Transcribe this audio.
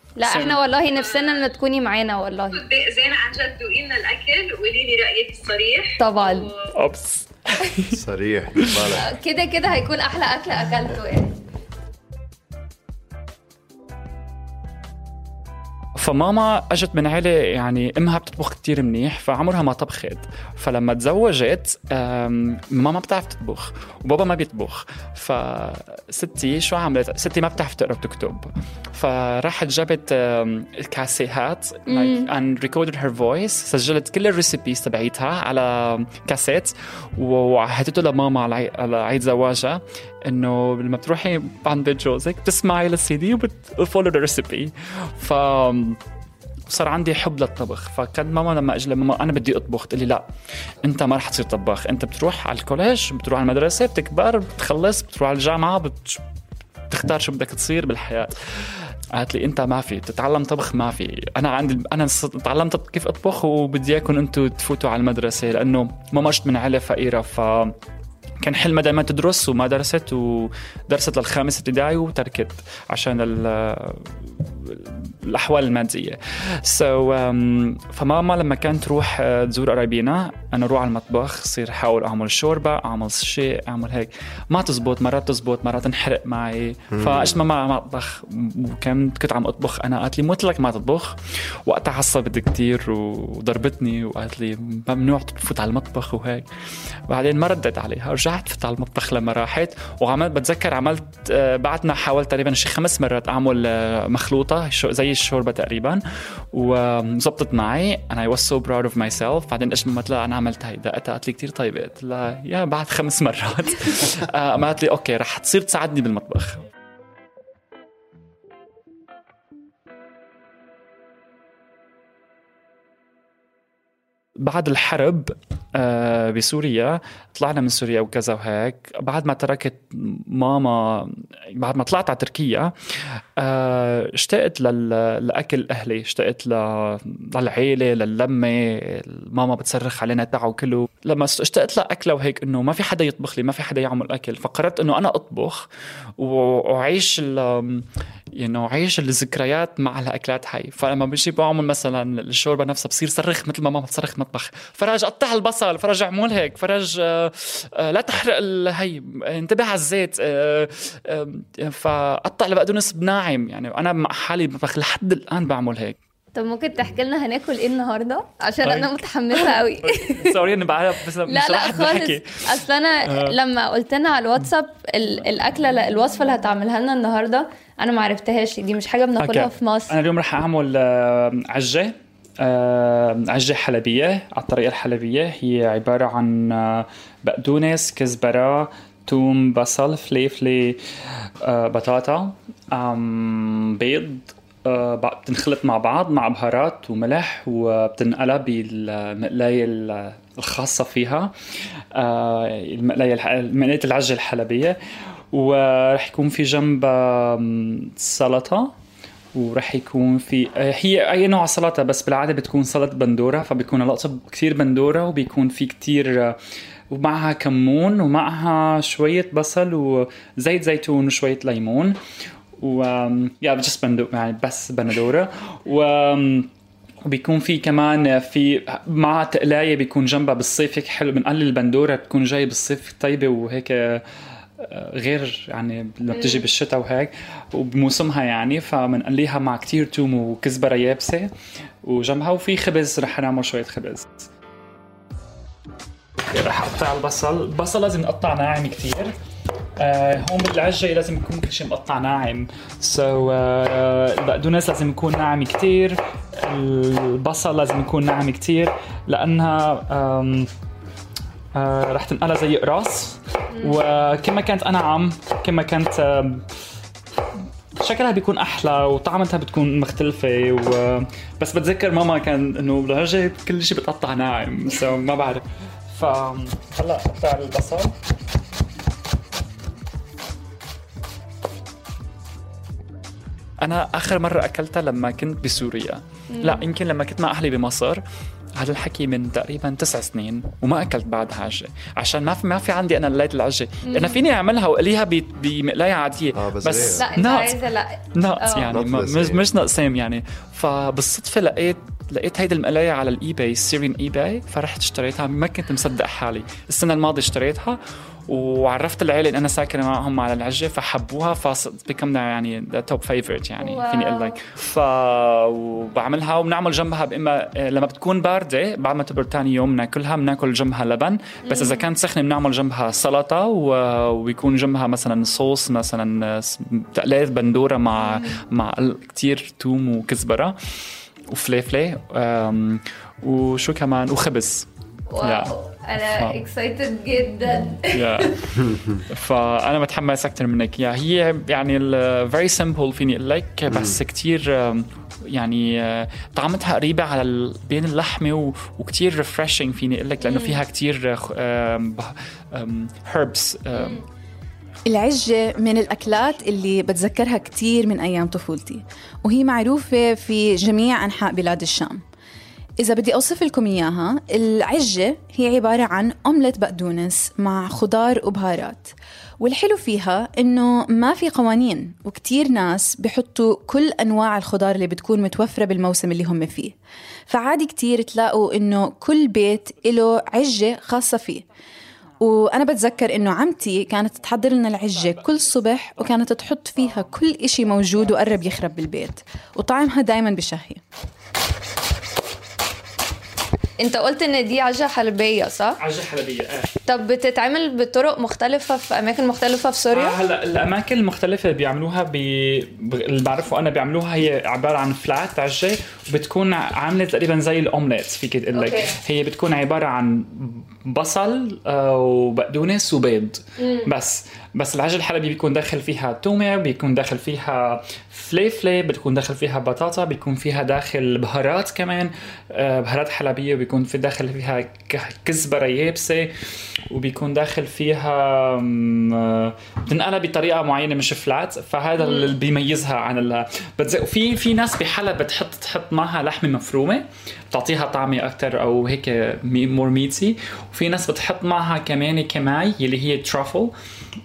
لا إحنا والله نفسنا إن تكوني معانا والله. زين عن جد دوقي لنا الأكل وقولي لي رأيك الصريح. طبعا. اوبس صريح. كده كده هيكون أحلى أكل أكلته يعني. فماما أجت من عيلة يعني أمها بتطبخ كتير منيح فعمرها ما طبخت. فلما تزوجت ماما بتعرف تطبخ وبابا ما بيطبخ. فستي شو عملت؟ ستي ما بتعرف تقرا وتكتب فراحت جابت كاسيهات like, and recorded her voice. سجلت كل الريسيبيز تبعيتها على كاسيت وعهدته لماما على عيد زواجها. إنه لما بتروحي عند بيت جوزك بتسمعي للسي دي وبتفولو ريسيبي ف صار عندي حب للطبخ. فكان ماما لما أجي ماما أنا بدي أطبخ تقول لي لا أنت ما رح تصير طباخ. أنت بتروح على الكوليج بتروح على المدرسة بتكبر بتخلص بتروح على الجامعة بت... بتختار شو بدك تصير بالحياة. قالت لي أنت ما في تتعلم طبخ ما في. أنا عندي أنا تعلمت كيف أطبخ وبدي إياكم أنتم تفوتوا على المدرسة لأنه ماما أجت من عائله فقيرة ف كان حلمها دائما تدرس وما درست ودرست للخامس ابتدائي وتركت عشان الأحوال المادية. سو so, um, فماما لما كانت تروح uh, تزور قرايبينا أنا أروح على المطبخ صير احاول أعمل شوربة أعمل شيء أعمل هيك. ما تزبط مرات تزبط مرات تنحرق معي. ماما ما اطبخ وكنت كنت عم أطبخ. أنا قالت لي قلت لك ما تطبخ. وقتها عصبت كثير وضربتني وقالت لي ممنوع تفوت على المطبخ. وهيك. بعدين ما ردت عليها رجعت فت على المطبخ لما راحت. وعملت بتذكر عملت uh, بعدنا حاولت تقريبا شي خمس مرات أعمل uh, مخلوطة زي الشوربه تقريبا. وزبطت معي. And I was so proud of myself. بعدين إيش ما لا أنا عملت هاي دقتها قالت لي كثير طيبه قلت لها يا بعد خمس مرات. ما قالت لي أوكي رح تصير تساعدني بالمطبخ. بعد الحرب بسوريا. طلعنا من سوريا وكذا وهيك. بعد ما تركت ماما بعد ما طلعت على تركيا اشتقت للاكل أهلي. اشتقت للعيلة للمة. ماما بتصرخ علينا تعوا كله لما اشتقت لاكله وهيك إنه ما في حدا يطبخ لي ما في حدا يعمل أكل. فقررت إنه أنا أطبخ وأعيش يعني عيش الذكريات مع الأكلات هاي. فلما بجي بعمل مثلا الشوربة نفسها بصير صرخ مثل ما ماما بتصرخ مطبخ. فرج قطع البصل فرج اعمل هيك. فرج آه لا تحرق هي انتبه على الزيت آه آه فقطع البقدونس بناعم. يعني أنا مع حالي بطبخ لحد الآن بعمل هيك. طب ممكن تحكي لنا هناكل إيه النهارده؟ عشان أنا متحمسة قوي. سوري اني بعرف بس لا لا خالص. أصل أنا لما قلت لنا على الواتساب الأكلة الوصفة اللي هتعملها لنا النهارده أنا ما عرفتهاش. دي مش حاجة بناكلها في مصر. أنا اليوم رح أعمل عجة عجة حلبية على الطريقة الحلبية. هي عبارة عن بقدونس كزبرة توم بصل فليفلي بطاطا بيض بتنخلط مع بعض مع بهارات وملح وبتنقلها بالمقلاية الخاصة فيها. المقلاية مقلاية العجة الحلبية. ورح يكون في جنبها سلطة. ورح يكون في هي أي نوع سلطة بس بالعادة بتكون سلطة بندورة فبيكون الاقصى كثير بندورة وبيكون في كثير ومعها كمون ومعها شوية بصل وزيت زيتون وشوية ليمون. و يا بس بندو يعني بس بندوره و وبيكون في كمان في مع تقلايه بيكون جنبها بالصيف هيك حلو بنقلل البندورة بتكون جاي بالصيف طيبة وهيك آه، غير يعني لما بتجي بالشتاء وهيك وبموسمها يعني فبنقليها مع كتير توم وكزبرة يابسة وجنبها وفي خبز رح نعمل شوية خبز. رح أقطع البصل. البصل لازم نقطع ناعم كتير. هون بالعجة لازم يكون كل شيء مقطع ناعم. سو so, آه البقدونس لازم يكون ناعم كتير. البصل لازم يكون ناعم كتير. لأنها آه رح تنقلها زي قراص. وكما كانت أنعم كما كانت آه شكلها بيكون أحلى وطعمتها بتكون مختلفة. و... بس بتذكر ماما كان إنه بالعجة كل شيء بتقطع ناعم. سو ما بعرف. فهلا قطع البصل. أنا آخر مرة أكلتها لما كنت بسوريا. لا يمكن لما كنت مع أهلي بمصر. هذا الحكي من تقريبا تسع سنين وما أكلت بعدها عجة. عشان ما في ما في عندي أنا ليله العجة. أنا فيني أعملها وأقليها بمقلاية عادية. آه بس, بس لا عايزة لا. ناقص آه. يعني مش. مش ناقصين يعني. فبالصدفة لقيت لقيت هيدي المقلاية على الاي باي سيرين اي باي فرحت اشتريتها. ما كنت مصدق حالي. السنة الماضية اشتريتها. وعرفت العيلة إن أنا ساكنة معهم على العجه فحبوها فبكمنا يعني توب فيفورت يعني واو. فيني أقول لك. ف وبعملها وبنعمل جنبها بإما لما بتكون باردة بعد ما تبرد ثاني يوم بناكلها بناكل جنبها لبن. بس إذا كانت سخنة بنعمل جنبها سلطة و... وبيكون جنبها مثلا صوص مثلا تقلية بندورة مع مع كثير توم وكزبرة وفليفلة وشو كمان؟ وخبز. واو. أنا ف- اكسايتد جدا. يا فأنا متحمس أكثر منك. يا هي يعني فيري سمبل فيني أقول لك بس كثير يعني آه، طعمتها قريبة على بين اللحمة و- وكثير ريفرشنج فيني أقول لك لأنه فيها كثير هيربس العجة من الأكلات اللي بتذكرها كتير من أيام طفولتي وهي معروفة في جميع أنحاء بلاد الشام. إذا بدي أوصف لكم إياها العجة هي عبارة عن أومليت بقدونس مع خضار وبهارات. والحلو فيها إنه ما في قوانين وكتير ناس بحطوا كل أنواع الخضار اللي بتكون متوفرة بالموسم اللي هم فيه. فعادي كتير تلاقوا إنه كل بيت له عجة خاصة فيه. وأنا بتذكر إنه عمتي كانت تحضر لنا العجة كل صبح وكانت تحط فيها كل إشي موجود وقرب يخرب بالبيت. وطعمها دايما بشهي. انت قلت ان دي عجة حلبية صح؟ عجه حلبية إيه طب بتتعمل بطرق مختلفة في أماكن مختلفة في آه سوريا؟ هلا الأماكن المختلفة اللي بيعملوها ب... ب... اللي بعرفه أنا بيعملوها هي عبارة عن فلات عجه وبتكون عاملة تقريبا زي الأومليت فيك تقول لك. هي بتكون عبارة عن بصل آه، وبقدونس وبيض. بس بس العجل الحلبي بيكون داخل فيها تومة بيكون داخل فيها فليفلة بتكون داخل فيها بطاطا بيكون فيها داخل بهارات كمان آه، بهارات حلبية بيكون في داخل فيها ك- كزبرة يابسة وبيكون داخل فيها آه، بتنقلها بطريقة معينة مش فلات فهذا اللي بيميزها عن ال في في ناس بحلب بتحط تحط معها لحمة مفرومة بتعطيها طعمه أكثر أو هيك مور ميتي وفي ناس بتحط معها كمان كماي اللي هي ترافل